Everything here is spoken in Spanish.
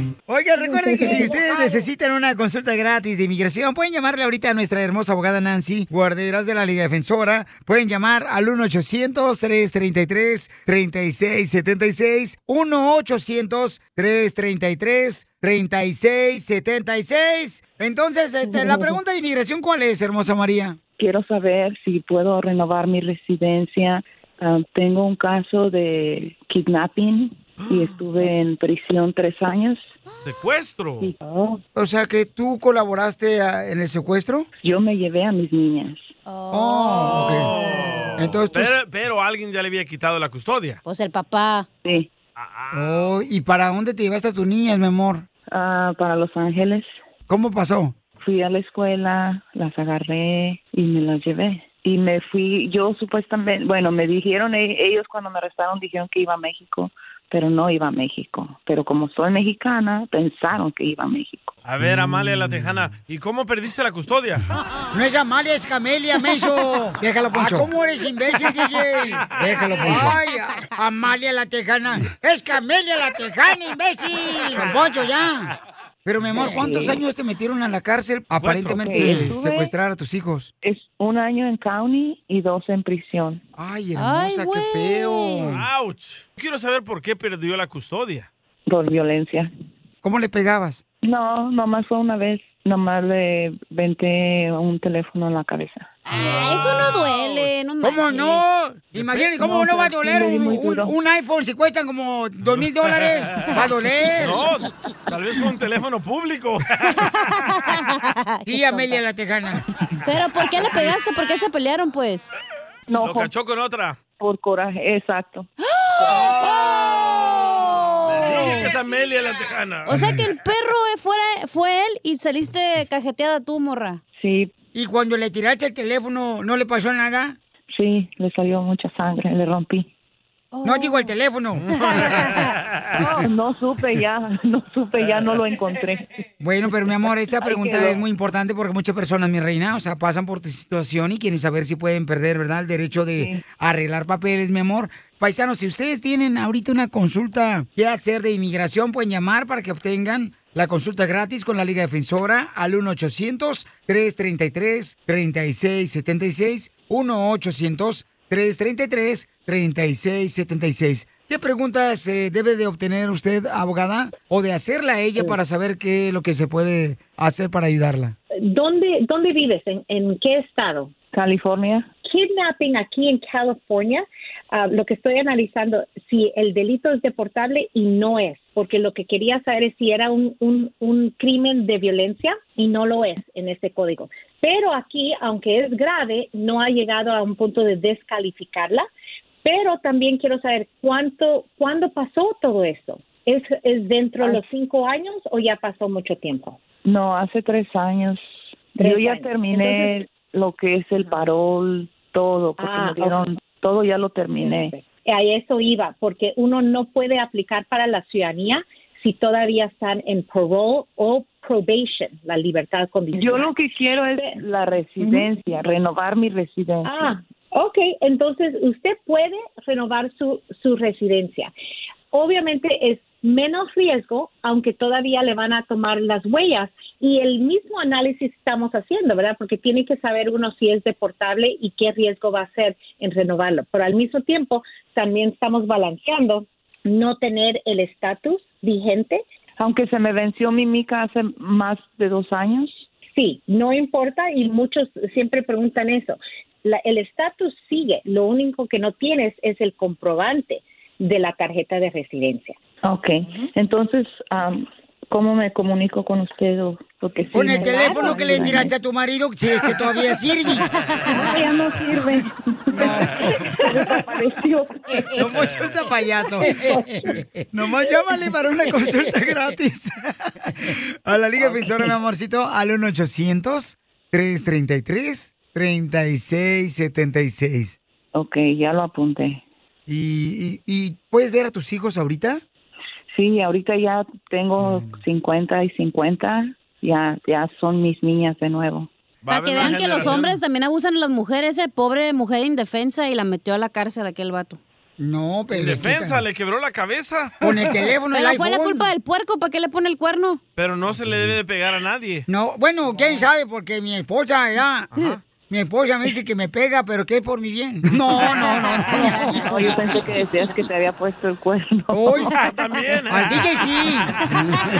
Oigan, recuerden que si ustedes necesitan una consulta gratis de inmigración, pueden llamarle ahorita a nuestra hermosa abogada Nancy Guarderas de la Liga Defensora. Pueden llamar al 1-800-333-3676. 1-800-333-3676. Entonces, este, la pregunta de inmigración, ¿cuál es, hermosa María? Quiero saber si puedo renovar mi residencia. Ah, tengo un caso de kidnapping y estuve en prisión tres años. Secuestro. O sea, que tú colaboraste ah, en el secuestro. Yo me llevé a mis niñas. Oh, ok. Entonces tú... Pero, pero alguien ya le había quitado la custodia. Pues el papá. Sí. Oh, ¿Y para dónde te llevaste a tus niñas, mi amor? Ah, para Los Ángeles. ¿Cómo pasó? Fui a la escuela, las agarré y me las llevé. Y me fui, yo supuestamente, bueno, me dijeron, e- ellos cuando me arrestaron dijeron que iba a México, pero no iba a México. Pero como soy mexicana, pensaron que iba a México. A ver, Amalia la Tejana, ¿y cómo perdiste la custodia? No es Amalia, es Camelia, menso. Déjalo, Poncho. Ah, ¿Cómo eres imbécil, DJ? Déjalo, Poncho. Ay, a- Amalia la Tejana. Es Camelia la Tejana, imbécil. Don Poncho, ya. Pero, mi amor, ¿cuántos Sí. años te metieron a la cárcel? Aparentemente Sí, estuve- secuestrar a tus hijos. Es un año en county y dos en prisión. Ay, hermosa, Ay, qué güey. feo. ¡Auch! Quiero saber por qué perdió la custodia. Por violencia. ¿Cómo le pegabas? No, nomás fue una vez. Nomás le venté un teléfono en la cabeza. Eso no duele, no ¿Cómo no? Imagínate, ¿cómo No, no va a pero sí doler me di un, muy un- duro. un iPhone si cuestan como dos mil dólares? Va a doler. No, tal vez fue un teléfono público. Sí, Amelia la Tejana. Pero ¿por qué le pegaste? ¿Por qué se pelearon, pues? No, Lo cachó con otra. por coraje, exacto. Dije que es Amelia la Tejana. ¡Oh! O sea que el perro fuera, fue él y saliste cajeteada tú, morra. Sí, ¿Y cuando le tiraste el teléfono, no le pasó nada? sí, le salió mucha sangre, le rompí. No Oh. digo el teléfono. Ah. No, no supe ya, no supe Oh. ya, no lo encontré. Bueno, pero mi amor, esta Ahí pregunta quedó. es muy importante porque muchas personas, mi reina, o sea, pasan por tu situación y quieren saber si pueden perder, ¿verdad? El derecho de arreglar papeles, mi amor. Paisanos, si ustedes tienen ahorita una consulta que hacer de inmigración, pueden llamar para que obtengan la consulta gratis con la Liga Defensora al 1-800-333-3676, 1-800-333-3676. ¿Qué preguntas eh, debe de obtener usted, abogada, o de hacerla a ella Sí. para saber qué es lo que se puede hacer para ayudarla? ¿Dónde, dónde vives? ¿En, en qué estado? California. Kidnapping aquí en California. ah, lo que estoy analizando, si el delito es deportable y no es, porque lo que quería saber es si era un, un, un crimen de violencia y no lo es en este código. Pero aquí, aunque es grave, no ha llegado a un punto de descalificarla. Pero también quiero saber cuánto, cuándo pasó todo esto. ¿Es, es dentro de los cinco años o ya pasó mucho tiempo? No, hace tres años. Tres Yo ya años. terminé Entonces- lo que es el parol, todo, porque Ah, me dieron ok. todo, ya lo terminé. a eso iba, porque uno no puede aplicar para la ciudadanía si todavía están en parole o probation, la libertad condicional. Yo lo que quiero es la residencia, renovar mi residencia. Ah, ok. Entonces, usted puede renovar su, su residencia. Obviamente es menos riesgo, aunque todavía le van a tomar las huellas. Y el mismo análisis estamos haciendo, ¿verdad? Porque tiene que saber uno si es deportable y qué riesgo va a ser en renovarlo. Pero al mismo tiempo, también estamos balanceando no tener el estatus vigente Aunque se me venció mi mica hace más de dos años. Sí, no importa y muchos siempre preguntan eso. La- el estatus sigue, lo único que no tienes es el comprobante de la tarjeta de residencia. Ok, entonces am, cómo me comunico con usted o lo que sea. Con el teléfono que le tiraste a tu marido, si es que todavía sirve. No, ya no sirve. No mucho ese payaso. Nomás llámale para una consulta gratis. A la Liga Defensora, mi amorcito, al 1-800-333-3676. Ok, ya lo apunté. ¿Y, y, y puedes ver a tus hijos ahorita? Mm. Sí, ahorita ya tengo 50 y 50, ya, ya son mis niñas de nuevo. Para que vean que los hombres también abusan de las mujeres, ese pobre mujer indefensa y la metió a la cárcel aquel vato. No, pero... Defensa, le quebró la cabeza. Con el teléfono, Pero el fue la iPhone. culpa del puerco, ¿para qué le pone el cuerno? Pero no se le debe de pegar a nadie. No, bueno, quién sabe, porque mi esposa ya. Mi esposa me dice que me pega, pero que es por mi bien. No, no, no, no. No, yo pensé que decías que te había puesto el cuerno. también. Al DJ sí.